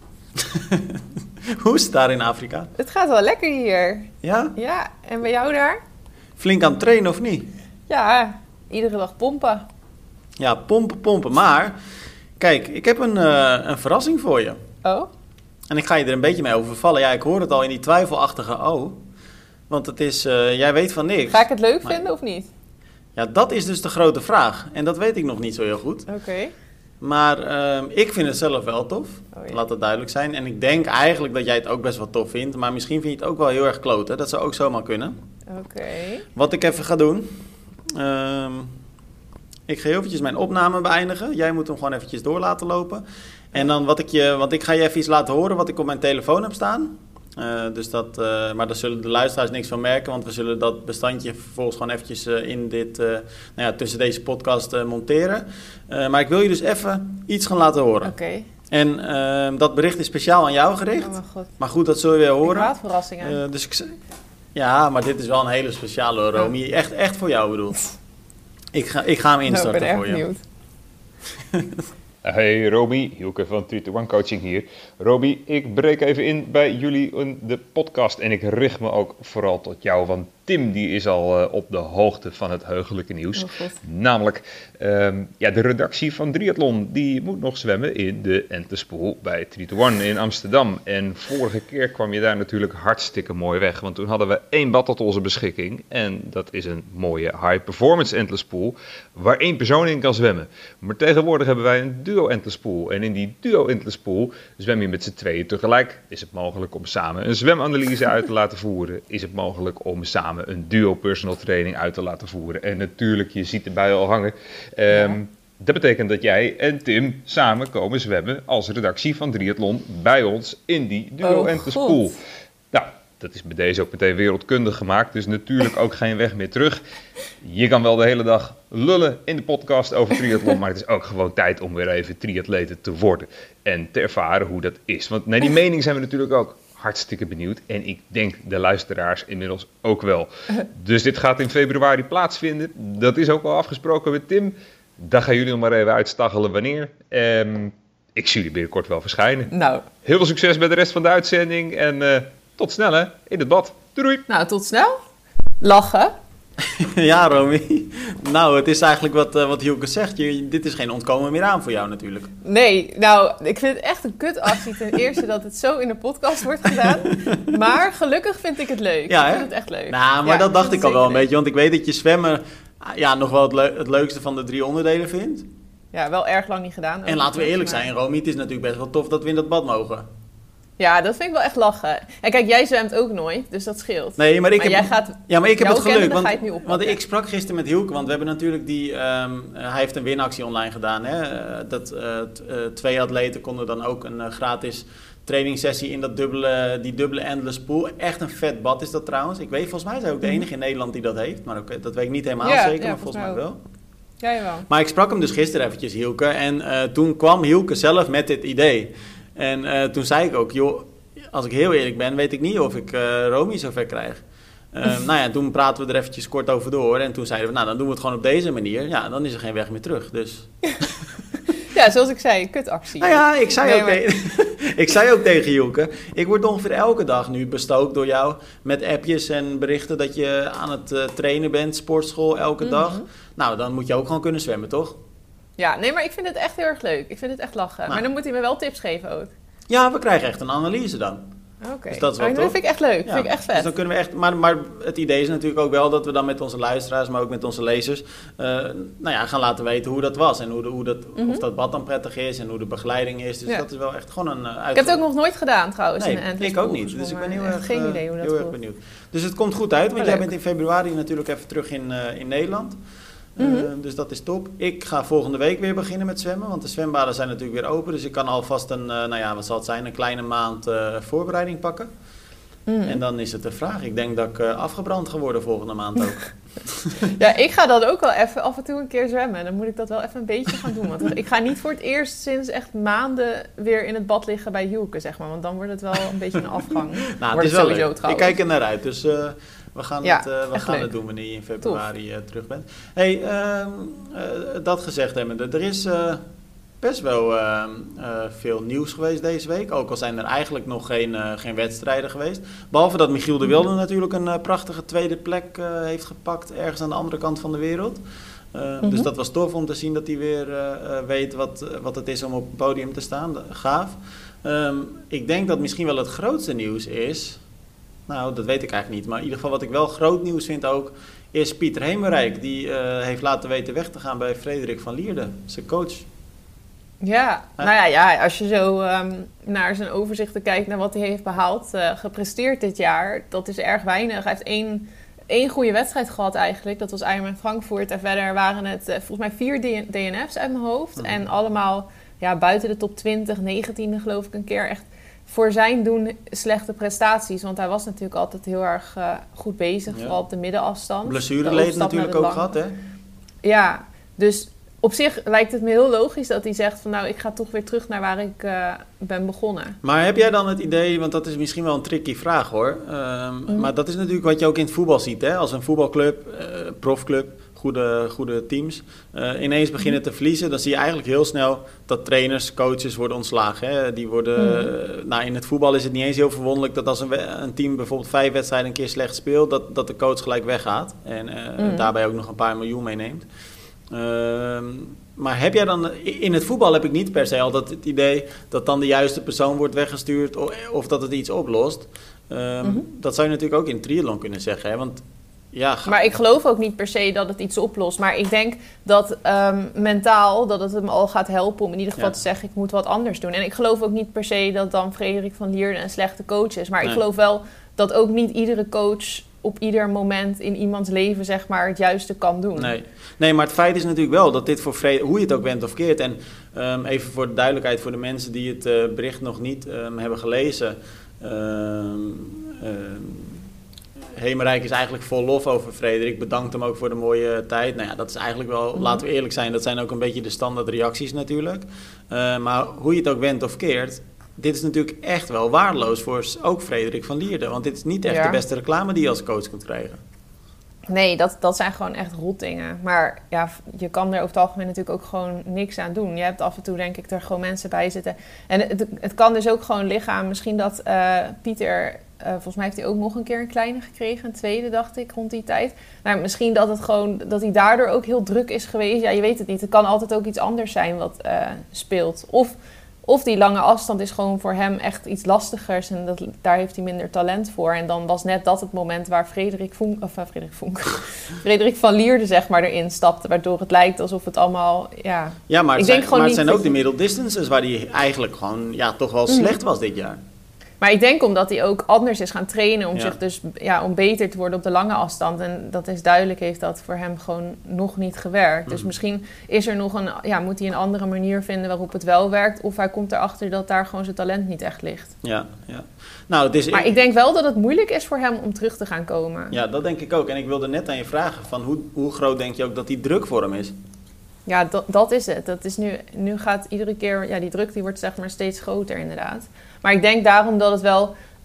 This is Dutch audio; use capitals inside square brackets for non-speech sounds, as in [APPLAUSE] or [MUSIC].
[LAUGHS] Hoe is het daar in Afrika? Het gaat wel lekker hier. Ja? Ja, en bij jou daar? Flink aan het trainen of niet? Ja, iedere dag pompen. Ja, pompen, pompen. Maar, kijk, ik heb een, eh, een verrassing voor je. Oh? En ik ga je er een beetje mee overvallen. Ja, ik hoor het al in die twijfelachtige oh. Want het is, eh, jij weet van niks. Ga ik het leuk Maar- vinden of niet? Ja, dat is dus de grote vraag. En dat weet ik nog niet zo heel goed. Oké. Maar ehm, ik vind het zelf wel tof. Oh, ja. Laat dat duidelijk zijn. En ik denk eigenlijk dat jij het ook best wel tof vindt. Maar misschien vind je het ook wel heel erg kloten. Dat zou ook zomaar kunnen. Oké. Wat ik even ga doen. ehm, ik ga heel eventjes mijn opname beëindigen. Jij moet hem gewoon eventjes door laten lopen. En dan wat ik je, want ik ga je even iets laten horen wat ik op mijn telefoon heb staan. Eh, dus dat, eh, maar daar zullen de luisteraars niks van merken, want we zullen dat bestandje vervolgens gewoon eventjes eh, in dit, nou ja, tussen deze podcast monteren. Maar ik wil je dus even iets gaan laten horen. Oké. En ehm, dat bericht is speciaal aan jou gericht. Oh mijn god. Maar goed, dat zul je weer Ik horen. haat verrassingen. Eh, dus ik, ja, maar dit is wel een hele speciale hoor, Romy. Echt, echt voor jou bedoeld. [LAUGHS] Ik ga, ik ga hem nou, ik instarten ben echt voor je. benieuwd. [LAUGHS] Hey Roby, Hielke van 3 to 1 Coaching hier. Roby, ik breek even in bij jullie in de podcast en ik richt me ook vooral tot jou, want Tim die is al eh, op de hoogte van het heugelijke nieuws. Oh. Namelijk, ehm, ja, de redactie van Triathlon die moet nog zwemmen in de Entespool bij 3 to 1 in Amsterdam. En vorige keer kwam je daar natuurlijk hartstikke mooi weg, want toen hadden we één bad tot onze beschikking. En dat is een mooie high performance Entespool waar één persoon in kan zwemmen. Maar tegenwoordig hebben wij een duo Entespool. En in die duo Entespool zwem je met z'n tweeën tegelijk. Is het mogelijk om samen een zwemanalyse uit te laten voeren? Is het mogelijk om samen een duo personal training uit te laten voeren? En natuurlijk, je ziet erbij al hangen. ehm, Ja. Dat betekent dat jij en Tim samen komen zwemmen als redactie van Triathlon bij ons in die duo Oh. God. Nou, dat is bij deze ook meteen wereldkundig gemaakt, dus natuurlijk ook geen weg meer terug. Je kan wel de hele dag lullen in de podcast over triathlon, maar het is ook gewoon tijd om weer even triatleten te worden en te ervaren hoe dat is. Want naar die mening zijn we natuurlijk ook hartstikke benieuwd en ik denk de luisteraars inmiddels ook wel. [LAUGHS] Dus dit gaat in februari plaatsvinden, dat is ook al afgesproken met Tim. Dan gaan jullie nog maar even uitstaggelen wanneer. Ehm, ik zie jullie binnenkort wel verschijnen. Nou, Heel veel succes met de rest van de uitzending. En eh, tot snel hè, in het bad. Doei doei. nou, tot snel. Lachen. [LAUGHS] ja, Romy. Nou, het is eigenlijk wat, eh, wat Hielke zegt. Je, dit is geen ontkomen meer aan voor jou natuurlijk. Nee, nou, ik vind het echt een kutactie ten [LAUGHS] eerste dat het zo in de podcast wordt gedaan. Maar gelukkig vind ik het leuk. Ja, ik vind het echt leuk. Nou, maar Ja, dat dacht ik al wel een beetje. Want ik weet dat je zwemmen ah, ja, nog wel het, leu- het leukste van de drie onderdelen vindt. Ja, wel erg lang niet gedaan. En laten we eerlijk maar- zijn, Romy. Het is natuurlijk best wel tof dat we in dat bad mogen. Ja, dat vind ik wel echt lachen. En kijk, jij zwemt ook nooit, dus dat scheelt. Nee, maar ik maar heb... jij gaat... Ja, maar ik heb het geluk, want, het want ik sprak gisteren met Hielke, want we hebben natuurlijk die, ehm, eh, hij heeft een winactie online gedaan. Hè? Eh, dat eh, t- twee atleten konden dan ook een gratis trainingssessie in dat dubbele, die dubbele endless pool. Echt een vet bad is dat trouwens. Ik weet, volgens mij zijn ook de enige in Nederland die dat heeft, maar ook, dat weet ik niet helemaal Mhm. Ja, zeker, ja, maar volgens mij wel. Ja, jawel. Maar ik sprak hem dus gisteren eventjes, Hielke. En toen kwam Hielke zelf met dit idee. En eh, toen zei ik ook, joh, als ik heel eerlijk ben, weet ik niet of ik eh Romy zover krijg. Eh, nou ja, toen praten we er eventjes kort over door. En toen zeiden we, nou, dan doen we het gewoon op deze manier. Ja, dan is er geen weg meer terug. Dus, [LAUGHS] Ja, zoals ik zei, kutactie. nou ja, ik zei, Nee, ook, maar- [LAUGHS] ik zei ook tegen Hielke, ik word ongeveer elke dag nu bestookt door jou met appjes en berichten dat je aan het trainen bent, sportschool, elke Mhm. dag. Nou, dan moet je ook gewoon kunnen zwemmen, toch? Ja, nee, maar ik vind het echt heel erg leuk. Ik vind het echt lachen. Nou. Maar dan moet hij me wel tips geven ook. Ja, we krijgen echt een analyse dan. Oké. Dus dat is wel Oh, vind ik echt leuk. Ja, vind ik echt Dus vet. dan kunnen we echt, maar, maar het idee is natuurlijk ook wel dat we dan met onze luisteraars, maar ook met onze lezers, eh, nou ja, gaan laten weten hoe dat was. En hoe, de, hoe dat, Mhm. of dat bad dan prettig is en hoe de begeleiding is. Dus Ja. dat is wel echt gewoon een uh, Ik heb het ook nog nooit gedaan trouwens. Nee, in ik ook niet. Dus ik ben heel erg, geen eh, idee hoe dat heel erg benieuwd. Dus het komt goed uit, want Oh, jij leuk. bent in februari natuurlijk even terug in, in Nederland. Eh, Mhm. dus dat is top. Ik ga volgende week weer beginnen met zwemmen, want de zwembaden zijn natuurlijk weer open. Dus ik kan alvast een, eh, nou ja, wat zal het zijn, een kleine maand eh, voorbereiding pakken. Mhm. En dan is het de vraag. Ik denk dat ik eh, afgebrand ga worden volgende maand ook. [LAUGHS] [LAUGHS] Ja, ik ga dat ook wel even af en toe een keer zwemmen. Dan moet ik dat wel even een beetje gaan doen. Want [LAUGHS] ik ga niet voor het eerst sinds echt maanden weer in het bad liggen bij Hielke, zeg maar. Want dan wordt het wel een beetje een afgang. nou, het is wel sowieso leuk. Ik kijk er naar uit. Dus eh, we gaan, Ja, het, eh, we gaan leuk. het doen wanneer je in februari eh, terug bent. hey, ehm, eh, dat gezegd hebbende. Er is best wel uh, veel nieuws geweest deze week. Ook al zijn er eigenlijk nog geen, geen wedstrijden geweest. Behalve dat Michiel de Wilde natuurlijk een prachtige tweede plek heeft gepakt ergens aan de andere kant van de wereld. Dus dat was tof om te zien dat hij weer weet wat, wat het is om op het podium te staan. Gaaf. Um, ik denk dat misschien wel het grootste nieuws is. Nou, dat weet ik eigenlijk niet. Maar in ieder geval wat ik wel groot nieuws vind ook is Pieter Hemerijk. Die uh, heeft laten weten weg te gaan bij Frederik van Lierde, zijn coach. Ja, nou ja, ja, als je zo um, naar zijn overzichten kijkt naar wat hij heeft behaald, uh, gepresteerd dit jaar, dat is erg weinig. Hij heeft één, één goede wedstrijd gehad eigenlijk, dat was Ironman Frankfurt. En verder waren het uh, volgens mij vier DNF's uit mijn hoofd. Mm. En allemaal ja, buiten de top 20, 19e geloof ik een keer. Echt voor zijn doen slechte prestaties. Want hij was natuurlijk altijd heel erg uh, goed bezig, ja. vooral op de middenafstand. Blessureleed natuurlijk ook gehad, hè? Ja, dus op zich lijkt het me heel logisch dat hij zegt van nou, ik ga toch weer terug naar waar ik uh, ben begonnen. Maar heb jij dan het idee, want dat is misschien wel een tricky vraag hoor. Um, mm. Maar dat is natuurlijk wat je ook in het voetbal ziet, hè? Als een voetbalclub, uh, profclub, goede, goede teams, uh, ineens beginnen te verliezen, dan zie je eigenlijk heel snel dat trainers, coaches worden ontslagen. Hè? Die worden, mm. nou, in het voetbal is het niet eens heel verwonderlijk dat als een, een, team bijvoorbeeld vijf wedstrijden een keer slecht speelt, dat, dat de coach gelijk weggaat en uh, mm. daarbij ook nog een paar miljoen meeneemt. Uh, maar heb jij dan, in het voetbal heb ik niet per se altijd het idee dat dan de juiste persoon wordt weggestuurd of, of dat het iets oplost. Um, mm-hmm. Dat zou je natuurlijk ook in triathlon kunnen zeggen. Hè? Want ja, maar ik geloof ook niet per se dat het iets oplost. Maar ik denk dat um, mentaal dat het hem al gaat helpen om in ieder geval ja. te zeggen: ik moet wat anders doen. En ik geloof ook niet per se dat dan Frederik van Lierde een slechte coach is. Maar nee. ik geloof wel dat ook niet iedere coach op ieder moment in iemands leven zeg maar het juiste kan doen. Nee, nee maar het feit is natuurlijk wel dat dit voor Frederik, hoe je het ook bent of keert. En um, even voor de duidelijkheid voor de mensen die het uh, bericht nog niet um, hebben gelezen. Hemerijk is eigenlijk vol lof over Frederik. Bedankt hem ook voor de mooie tijd. Nou ja, dat is eigenlijk wel, mm-hmm. laten we eerlijk zijn, dat zijn ook een beetje de standaard reacties natuurlijk. Uh, maar hoe je het ook went of keert, dit is natuurlijk echt wel waardeloos voor ook Frederik van Lierde. Want dit is niet echt ja. de beste reclame die je als coach kunt krijgen. Nee, dat, dat zijn gewoon echt rotdingen. Maar ja, je kan er over het algemeen natuurlijk ook gewoon niks aan doen. Je hebt af en toe, denk ik, er gewoon mensen bij zitten. En het, het kan dus ook gewoon liggen aan misschien dat uh, Pieter uh, volgens mij heeft hij ook nog een keer een kleine gekregen. Een tweede, dacht ik, rond die tijd. Maar misschien dat, het gewoon, dat hij daardoor ook heel druk is geweest. Ja, je weet het niet. Het kan altijd ook iets anders zijn wat uh, speelt. Of, of die lange afstand is gewoon voor hem echt iets lastigers. En dat, daar heeft hij minder talent voor. En dan was net dat het moment waar Frederik Vonk... Of uh, Frederik Vonk... [LAUGHS] Frederik van Lierde, zeg maar, erin stapte. Waardoor het lijkt alsof het allemaal... Ja, ja maar het, ik zijn, denk maar het zijn ook de middle distances... waar hij eigenlijk gewoon ja, toch wel slecht was dit jaar. Maar ik denk omdat hij ook anders is gaan trainen om ja. zich dus ja, om beter te worden op de lange afstand. En dat is duidelijk, heeft dat voor hem gewoon nog niet gewerkt. Mm. Dus misschien is er nog een, ja, moet hij een andere manier vinden waarop het wel werkt. Of hij komt erachter dat daar gewoon zijn talent niet echt ligt. Ja, ja. Nou, het is, maar ik denk wel dat het moeilijk is voor hem om terug te gaan komen. Ja, dat denk ik ook. En ik wilde net aan je vragen: van hoe, hoe groot denk je ook dat die druk voor hem is? Ja, dat, dat is het. Dat is nu, nu gaat iedere keer, ja, die druk die wordt zeg maar steeds groter inderdaad. Maar ik denk daarom dat het wel